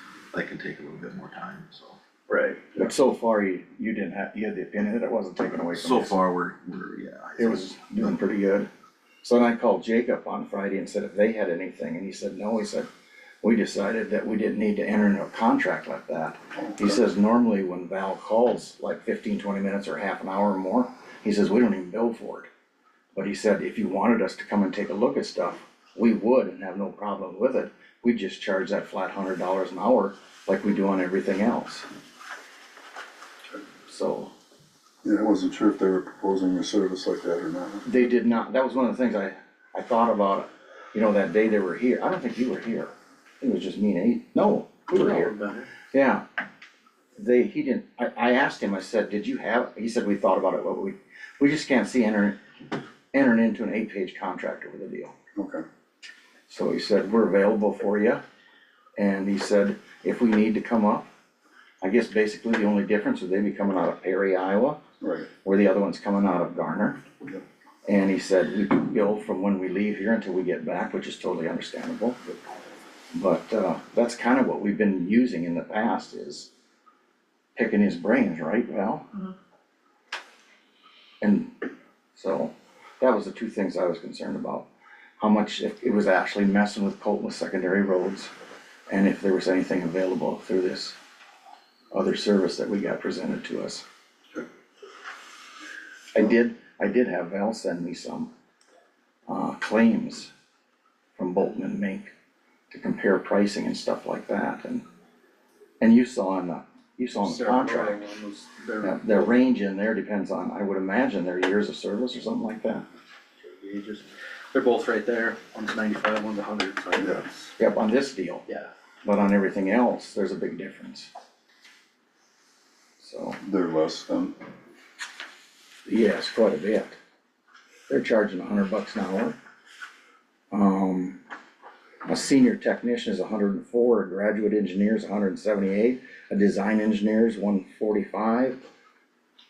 That can take a little bit more time, so. right. But so far, you, you didn't have, you had the opinion that it wasn't taken away from you. So far, we're, we're, yeah. I It think- was doing pretty good. So then I called Jacob on Friday and said if they had anything, and he said, no, he said, we decided that we didn't need to enter into a contract like that. He says normally when Val calls like 15, 20 minutes or half an hour or more, he says, we don't even bill for it. But he said, if you wanted us to come and take a look at stuff, we would and have no problem with it. We just charge that flat hundred dollars an hour like we do on everything else. So. Yeah, I wasn't sure if they were proposing a service like that or not. They did not, that was one of the things I, I thought about, you know, that day they were here, I don't think you were here. It was just me and Nate, no, we were here, yeah. They, he didn't, I, I asked him, I said, did you have, he said, we thought about it, but we, we just can't see entering, entering into an eight-page contract over the deal. Okay, So he said, we're available for you, and he said, if we need to come up, I guess basically the only difference is they'd be coming out of Perry, Iowa, right, where the other one's coming out of Garner. Yep. And he said, we can go from when we leave here until we get back, which is totally understandable. But, uh, that's kind of what we've been using in the past is picking his brains, right, Val? And so, that was the two things I was concerned about. How much, if it was actually messing with Colton's secondary roads, and if there was anything available through this other service that we got presented to us. I did, I did have Val send me some, uh, claims from Bolton and Mink to compare pricing and stuff like that, and, and you saw in the, you saw in the contract. Now, Their range in there depends on, I would imagine, their years of service or something like that. They're both right there, one's ninety-five, one's a hundred, so Yeah. that's, Yep, on this deal, yeah. but on everything else, there's a big difference. So, they're less than, yes, quite a bit. They're charging a hundred bucks an hour. Um, a senior technician is hundred and four, a graduate engineer is hundred and seventy-eight, a design engineer is one forty-five.